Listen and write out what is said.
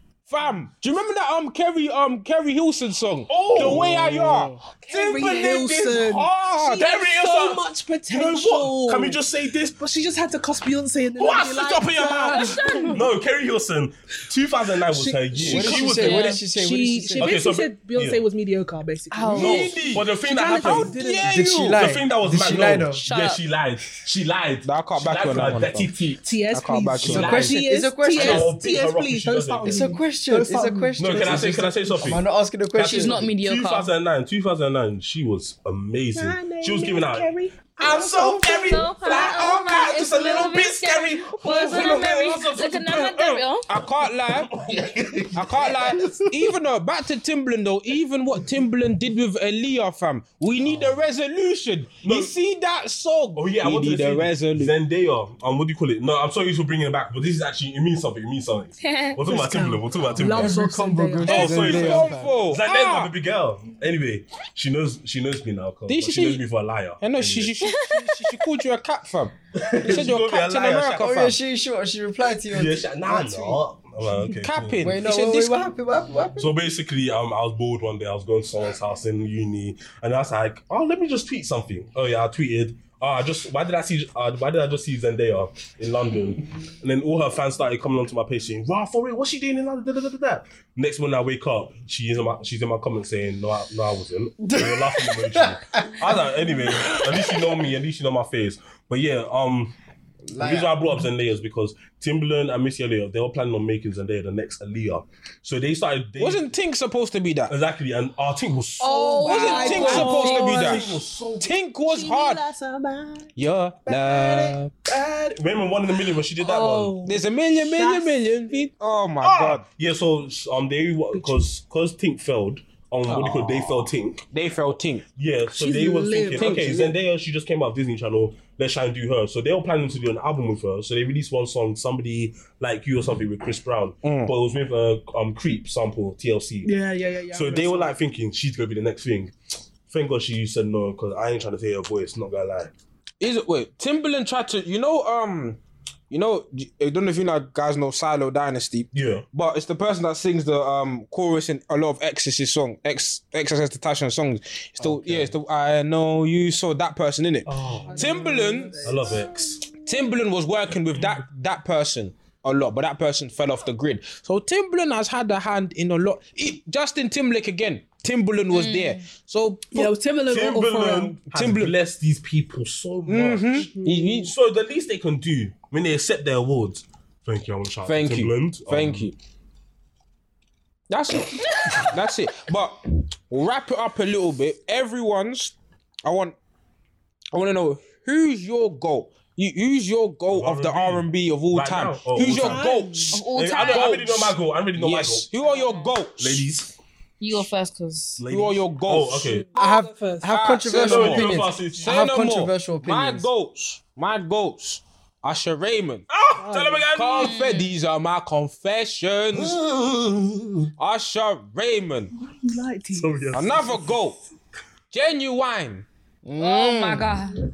Fam, do you remember that um Kerry um Kerry Hilson song? Oh. the way I are. Kerry Timberlake is Hilson. hard. She There has it is, so uh, much You potential. know what? Can we just say this? But she just had to cost Beyonce and then Who I'd has be to like, stop in your mouth? No, Kerry Hilson. 2009 was her year. What did She she was say? the- What did she say? What did she She, she say? Okay, basically so- said Beyonce yeah. was mediocre, basically. Ow. No, but the thing that kinda happened. did How it. dare Did she you? lie? The thing that was Did mad, she lie no. though? Shut yeah, up. she lied. She lied. Nah, I can't she back lied you on to that her one, dirty fam. teeth. TS, I can't please. back you. It's a Like, question. TS, It's a question. I'll TS, beat her TS, up if she please. Don't does it start again. with It's me. a question. It's a question. No, can I say? Can I say something? Am I not asking a question? She's not mediocre. 2009, 2009, she was amazing. She was giving out. I'm so very So fly, oh my, it's a little bit scary. Wasn't a uh. Mary, Lots of- looking at my devil. I can't lie. Oh, I can't lie. Even though back to Timberland though, even what Timberland did with Aaliyah, fam, we need a resolution. No. You see that song? Oh yeah, I we want to need say a resolution. Zendaya. Um, what do you call it? No, I'm sorry for bringing it back, but this is actually it means something. It means something. We're talking about Timberland. We're talking about Timberland. Love Every combo Zendaya. goes Oh, to sorry, Zendaya. sorry. Awful. Zendaya, Ah. I'm a big girl. Anyway, she knows she knows me now. 'cause- Did but she she, say- knows me for a liar. I know she, she, she, she, she called you a cat, fam. She said She you're called me a Captain liar, America, shut Oh yeah, fam. she sure she replied to you. on- Yeah, she, nah, on I'm tweet. not. I'm like, okay, cool. Capping. Wait, no, She said wait, this- wait, what happened? What happened? What happened? So basically, um, I was bored one day. I was going to someone's house in uni, and I was like, "Oh, let me just tweet something." Oh yeah, I tweeted. Oh, I just why did I see? Uh, why did I just see Zendaya in London? And then all her fans started coming onto my page saying, "Wow, for real, what's she doing in London?" Da, da, da, da, da. Next morning, I wake up. She is in my she's in my comments saying, "No, I, no, I wasn't." They were laughing emoji. I was like, anyway, at least you know me. At least you know my face. But yeah, um. The reason why I brought up Zendaya is because Timberland and Missy Elliott, they were planning on making Zendaya the next Aaliyah. So they started. They, Wasn't Tink supposed to be that? Exactly, and our team was so. Oh, Wasn't my Tink God. supposed to be our team that? was so Tink was hard. Your love. bad. Remember one in the million when she did that Oh. one. There's a million, million, That's- million feet. Oh my god. Yeah, so um, they because because Tink failed. Um, what do you call it? they failed Tink? They felt Tink. Yeah, so She's they were lit. thinking, Tink, okay, she's lit. Zendaya, she just came out of Disney Channel. Let's try and do her. So they were planning to do an album with her. So they released one song, somebody like you or something with Chris Brown, Mm. but it was with a um creep sample TLC. Yeah, yeah, yeah, yeah. So they were like thinking she's gonna be the next thing. Thank God she said no because I ain't trying to hear her voice. Not gonna lie. Is it wait? Timberland tried to. You know, um, you know, I don't know if you know, guys know Silo Dynasty. Yeah. But it's the person that sings the um chorus in a lot of Exorcist song, Ex Exorcist Natasha songs. It's the yeah, it's the I know you saw that person in it. Timberland, I love X. Timberland was working with that that person a lot, but that person fell off the grid. So Timberland has had a hand in a lot. He- Justin Timberlake again. Timberland was there. So yeah, Timberland, or- or Timberland Pharrell. has Timberland. blessed these people so much. he- he- So the least they can do when they accept their awards. Thank you, I want to shout out to thank you, Timberland. Um, thank you. That's it. That's it. But we'll wrap it up a little bit. Everyone's. I want. I want to know who's your goal. You, who's your goal Of of, the R and R&B? B of all Right time? now? Oh, who's all your time. goals? All I, time. don't- I really know my goal. I really know Yes. Who are your goals? my goal. Ladies, You go first, cause ladies. Who are your goals? Oh, okay. I have first. I have Ah, controversial say no more. You go opinions. first, it's- Say I have no controversial more. opinions. My goals. My goals. Usher Raymond. Ah, tell them again. Confe- these are my confessions. Usher Raymond. He liked you. Oh, yes. Another goal. Genuine. oh my god,